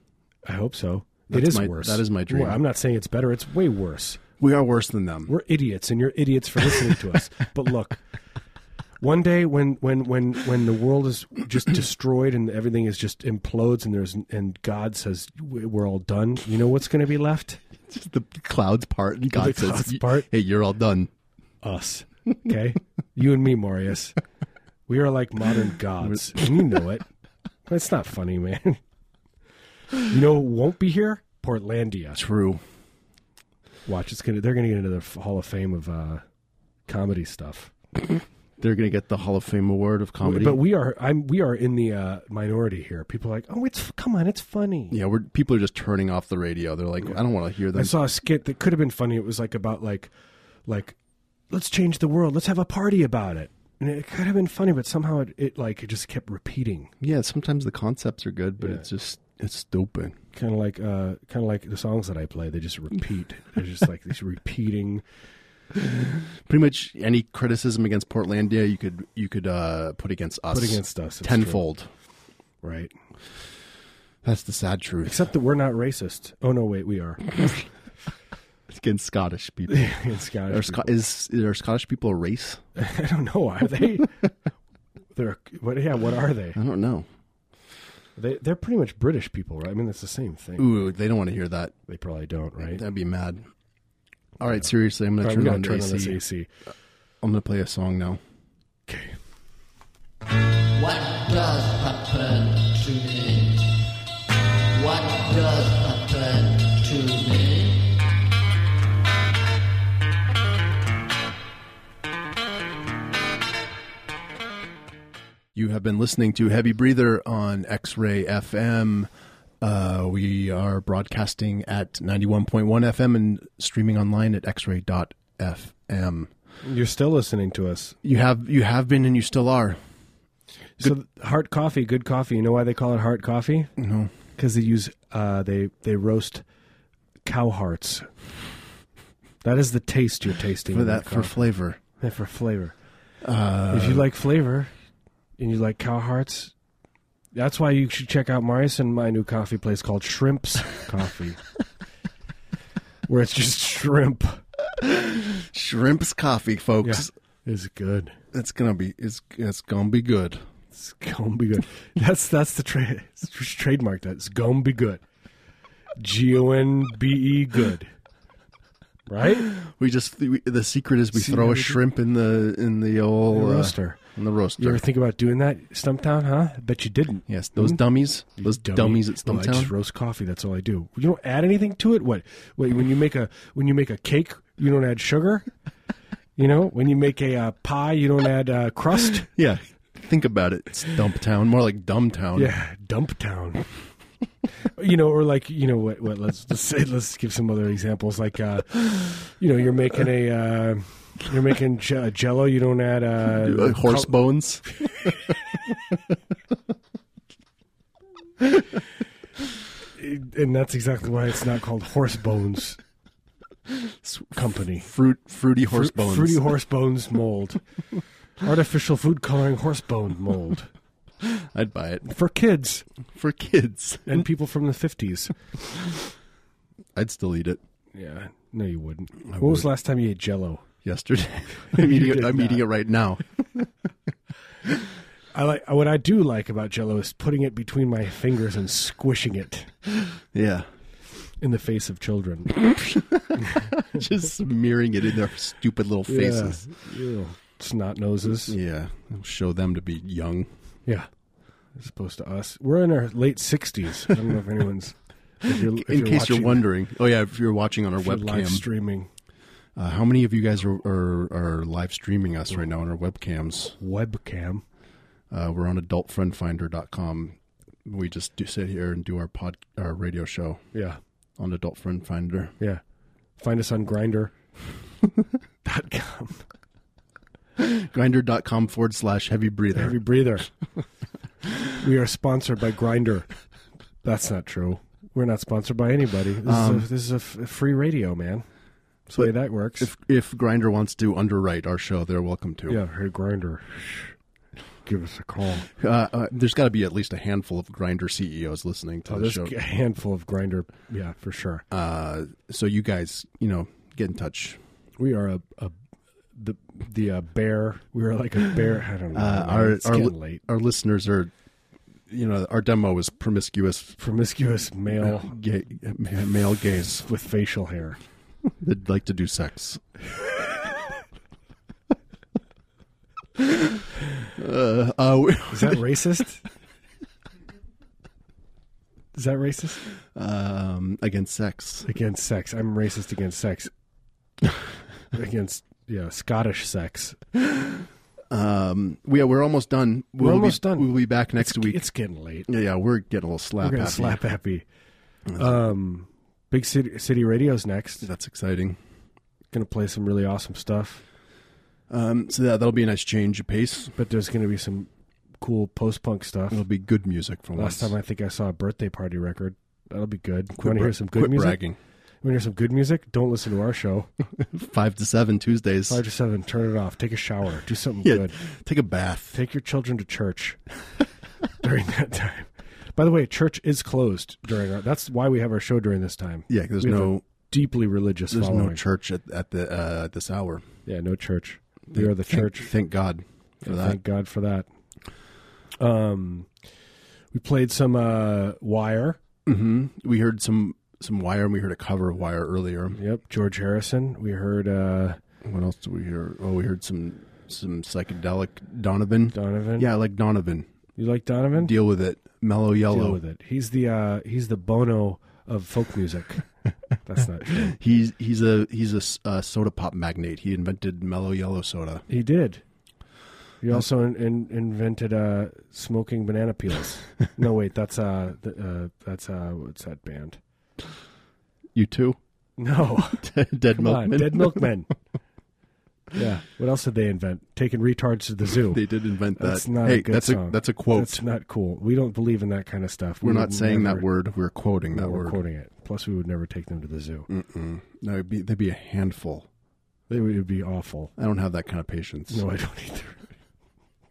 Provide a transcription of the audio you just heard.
I hope so. it That's is my- worse. that is my dream. Well, I'm not saying it's better. It's way worse. We are worse than them. We're idiots, and you're idiots for listening to us. But look, one day when when when when the world is just destroyed and everything is just implodes, and there's and God says we're all done. You know what's going to be left? Just the clouds part and God says, clouds "You- part. "Hey, you're all done." us. Okay? you and me, Marius. We are like modern gods. and you know it. It's not funny, man. You know who won't be here? Portlandia. True. Watch, it's gonna they're gonna get into the f- Hall of Fame of uh comedy stuff. They're going to get the Hall of Fame award of comedy. But we are I'm we are in the uh minority here. People are like, Oh, it's come on, it's funny. yeah, we're people are just turning off the radio. They're like, I don't want to hear I them. saw a skit that could have been funny. It was like about like, like, let's change the world. Let's have a party about it. And it could have been funny, but somehow it, it like it just kept repeating. Yeah, sometimes the concepts are good, but Yeah. it's just it's stupid. kind of like uh kind of like the songs that I play. They just repeat. They're just like these repeating. Pretty much any criticism against Portlandia, you could you could uh, put against us. Put against us it's tenfold. true. right? That's the sad truth. Except that we're not racist. Oh no, wait, we are. It's against Scottish people. In Scottish, Are Sco- is are Scottish people a race? I don't know. Are they? they're what? Yeah, what are they? I don't know. They they're pretty much British people, right? I mean, that's the same thing. Ooh, they don't want to hear that. They probably don't, right? That'd be mad. All right, seriously, I'm gonna All right, we turn, gotta turn on, the on AC. this AC. I'm gonna play a song now. Okay. What does happen to me? What does happen to me? You have been listening to Heavy Breather on X Ray FM. Uh, we are broadcasting at 91.1 FM and streaming online at xray.fm. You're still listening to us. You have you have been and you still are. So heart coffee, good coffee. You know why they call it heart coffee? No. because they use uh, they they roast cow hearts. That is the taste you're tasting For in that for coffee. flavor. Uh, Yeah, for flavor. if you like flavor and you like cow hearts, that's why you should check out Marius and my new coffee place called Shrimp's Coffee, where it's just shrimp. Shrimp's coffee, Yeah, folks. it's good. It's gonna be it's it's gonna be good. It's gonna be good. That's that's the tra- trademark. That it's gonna be good. G O N B E good. Right. We just we, the secret is we See throw how a we do- shrimp in the in the old uh, The roaster. in the roaster. You ever think about doing that, Stumptown? Huh? Bet you didn't. yes, those dummies, those Dummy. dummies at Well, I just Stumptown. roast coffee. That's all I do. You don't add anything to it. What? Wait, when you make a when you make a cake, you don't add sugar. You know, when you make a uh, pie, you don't add uh, crust. yeah, think about it. It's Dumptown, more like Dumbtown. Yeah, Dumptown. you know, or like you know what? What? Let's let's say, let's give some other examples. Like, uh, you know, you're making a uh, you're making j- Jello. You don't add Uh, uh, horse bones. and that's exactly why it's not called Horse Bones Company. Fruit, fruity horse Fru- bones. Fruity horse bones mold. Artificial food coloring horse bone mold I'd buy it for kids. for kids. and people from the 50s. I'd still eat it Yeah. No, you wouldn't. When was the last time you ate jello? yesterday. I'm, eating it, did I'm not. eating it right now. I like what I do like about jello is putting it between my fingers and squishing it Yeah. in the face of children. Just smearing it in their stupid little faces. Yeah. Ew. Snot noses. Yeah. Show them to be young. Yeah. As opposed to us. We're in our late 60s. I don't know if anyone's. If you're, if in case watching, you're wondering. Oh, yeah. If you're watching on our if you're live webcam, streaming uh, how many of you guys are, are, are live streaming us right now on our webcams? webcam. Uh, we're on adultfriendfinder.com. We just do sit here and do our pod, our radio show Yeah. on Adult Friend Finder. Yeah. Find us on Grinder. dot com. Grinder.com forward slash heavy breather. Heavy breather. we are sponsored by Grinder. That's not true. We're not sponsored by anybody. This Um, is, a, this is a f- free radio, man. That's the way that works. if if Grinder wants to underwrite our show, they're welcome to. yeah, hey Grinder, give us a call. Uh, uh, there's got to be at least a handful of Grinder CEOs listening to Oh, the there's show. a handful of Grinder. Yeah, for sure. Uh, so you guys, you know, get in touch. we are a, a the the uh, bear. We are like a bear. I don't know. Uh, man. our it's our, getting late. our listeners are, you know, our demo is promiscuous Promiscuous male gay, male gays with facial hair. that like to do sex. uh, uh, we- Is that racist? Is that racist? um, against sex. against sex. I'm racist against sex. against yeah, Scottish sex. Um, yeah, we're almost done. We'll be, almost done. We'll be back next week. It's getting late. Yeah, yeah, we're getting a little slap We're gonna happy. slap happy. Um, Big City City Radio's next. That's exciting. Gonna play some really awesome stuff, Um, so that, that'll be a nice change of pace. but there's gonna be some cool post punk stuff. It'll be good music for Last once. time I think I saw a birthday party record. That'll be good. Quit Want to bra- hear some good quit music? bragging. Want to hear some good music? Don't listen to our show. Five to seven Tuesdays. Five to seven. Turn it off. Take a shower. Do something yeah, good. take a bath. take your children to church during that time. By the way, church is closed during our. That's why we have our show during this time. Yeah, there's We have no Deeply religious. there's following. no church at, at the uh, at this hour. Yeah, no church. We are the Thank- church. Thank, God for And that. Thank God for that. Um, we played some uh, Wire. hmm We heard some some Wire and we heard a cover of Wire earlier. Yep, George Harrison. We heard uh, What else did we hear? Oh, we heard some some psychedelic Donovan. Donovan. Yeah, I like Donovan. you like Donovan? Deal with it. Mellow Yellow. Deal with it. He's the uh, he's the Bono of folk music. That's not true. He's he's a he's a s- uh, soda pop magnate. He invented mellow yellow soda. He did. He also in, in, invented uh, smoking banana peels. no, wait, that's uh, th- uh, that's uh, what's that band? You too, No, Dead come on, Milkman. Dead Milkmen. yeah, what else did they invent? Taking retards to the zoo. They did invent that. That's not hey, a good that's song. a that's a quote. That's not cool. We don't believe in that kind of stuff. We we're would not saying never- that word. We're quoting No, that we're word. quoting it. Plus, we would never take them to the zoo. Mm-mm. No, it'd be, there'd be a handful. They would, it would be awful. I don't have that kind of patience. No, I don't either.